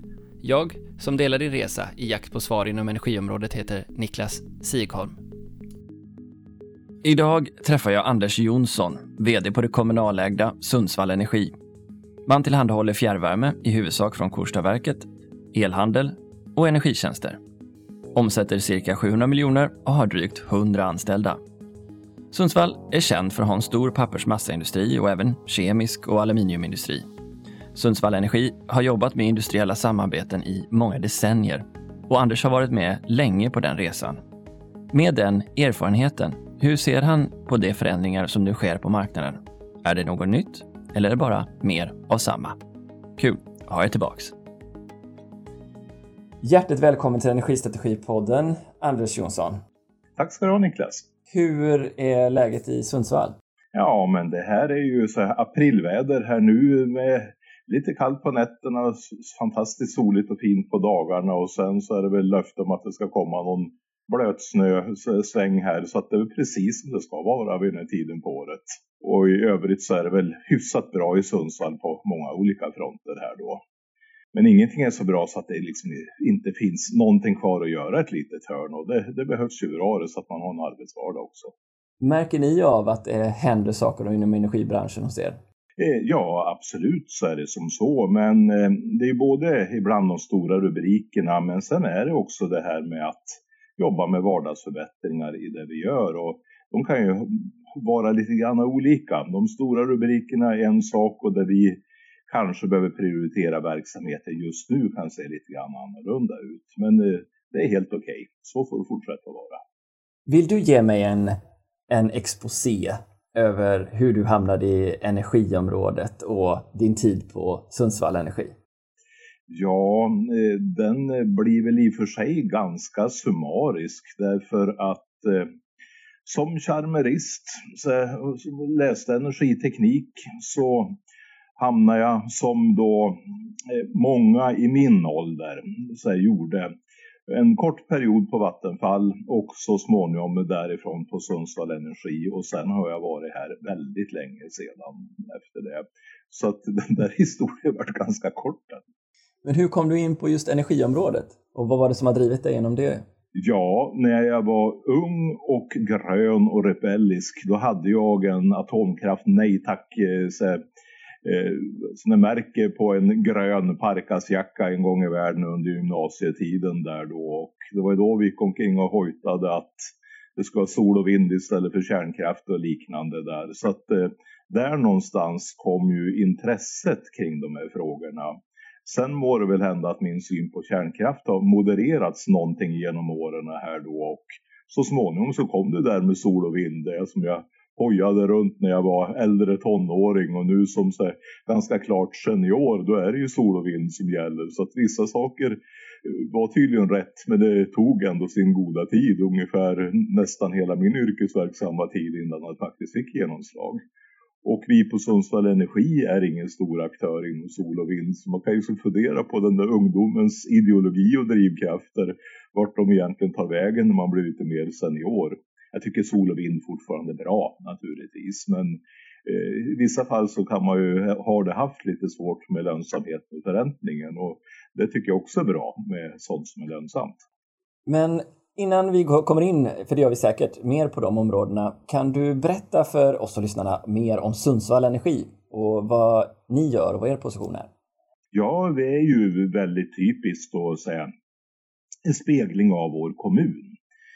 Jag, som delar din resa i jakt på svar inom energiområdet, heter Niklas Sigholm. Idag träffar jag Anders Jonsson, VD på det kommunalägda Sundsvall Energi. Man tillhandahåller fjärrvärme i huvudsak från Korstaverket, elhandel och energitjänster. Omsätter cirka 700 miljoner och har drygt 100 anställda. Sundsvall är känd för att ha en stor pappersmassaindustri och även kemisk och aluminiumindustri. Sundsvall Energi har jobbat med industriella samarbeten i många decennier och Anders har varit med länge på den resan. Med den erfarenheten, hur ser han på de förändringar som nu sker på marknaden? Är det något nytt eller är det bara mer av samma? Kul att ha er tillbaks! Hjärtligt välkommen till Energistrategipodden, Anders Jonsson. Tack ska du ha Niklas. Hur är läget i Sundsvall? Ja, men det här är ju så här aprilväder här nu med lite kallt på nätterna, fantastiskt soligt och fint på dagarna och sen så är det väl löfte om att det ska komma någon blötsnösväng här så att det är precis som det ska vara vid den här tiden på året. Och i övrigt så är det väl hyfsat bra i Sundsvall på många olika fronter här då. Men ingenting är så bra så att det liksom inte finns någonting kvar att göra ett litet hörn och det, det behövs ju bra så att man har en arbetsvardag också. Märker ni av att det händer saker inom energibranschen hos er? Eh, ja, absolut så är det som så. Men eh, det är både ibland de stora rubrikerna men sen är det också det här med att jobba med vardagsförbättringar i det vi gör. Och de kan ju vara lite grann olika. De stora rubrikerna är en sak och där vi kanske behöver prioritera verksamheten just nu kan se lite grann annorlunda ut. Men eh, det är helt okej. Okay. Så får det fortsätta vara. Vill du ge mig en, en exposé över hur du hamnade i energiområdet och din tid på Sundsvall Energi? Ja, eh, den blir väl i och för sig ganska summarisk därför att eh, som charmerist så läste energiteknik så hamnade jag som då eh, många i min ålder så gjorde en kort period på Vattenfall och så småningom därifrån på Sundsvall Energi och sen har jag varit här väldigt länge sedan efter det. Så att den där historien varit ganska kort. Men hur kom du in på just energiområdet och vad var det som har drivit dig genom det? Ja, när jag var ung och grön och rebellisk då hade jag en atomkraft nej tack eh, så märker på en grön parkasjacka en gång i världen under gymnasietiden där då. Och det var då vi gick omkring och hojtade att det ska vara sol och vind istället för kärnkraft och liknande där. Så att eh, där någonstans kom ju intresset kring de här frågorna. Sen må det väl hända att min syn på kärnkraft har modererats någonting genom åren här då och så småningom så kom det där med sol och vind, det som jag hojade runt när jag var äldre tonåring och nu som så ganska klart senior då är det ju sol och vind som gäller. Så att vissa saker eh, var tydligen rätt men det tog ändå sin goda tid, ungefär nästan hela min yrkesverksamma tid innan det faktiskt fick genomslag. Och vi på Sundsvall Energi är ingen stor aktör inom sol och vind. Så man kan ju så fundera på den där ungdomens ideologi och drivkrafter. Vart de egentligen tar vägen när man blir lite mer senior. Jag tycker sol och vind fortfarande är bra naturligtvis. Men eh, i vissa fall så kan man ju ha det haft lite svårt med lönsamhet och förräntningen. Och det tycker jag också är bra med sånt som är lönsamt. Men innan vi kommer in, för det gör vi säkert, mer på de områdena. Kan du berätta för oss och lyssnarna mer om Sundsvall Energi och vad ni gör och vad er position är? Ja, vi är ju väldigt typiskt att säga en spegling av vår kommun.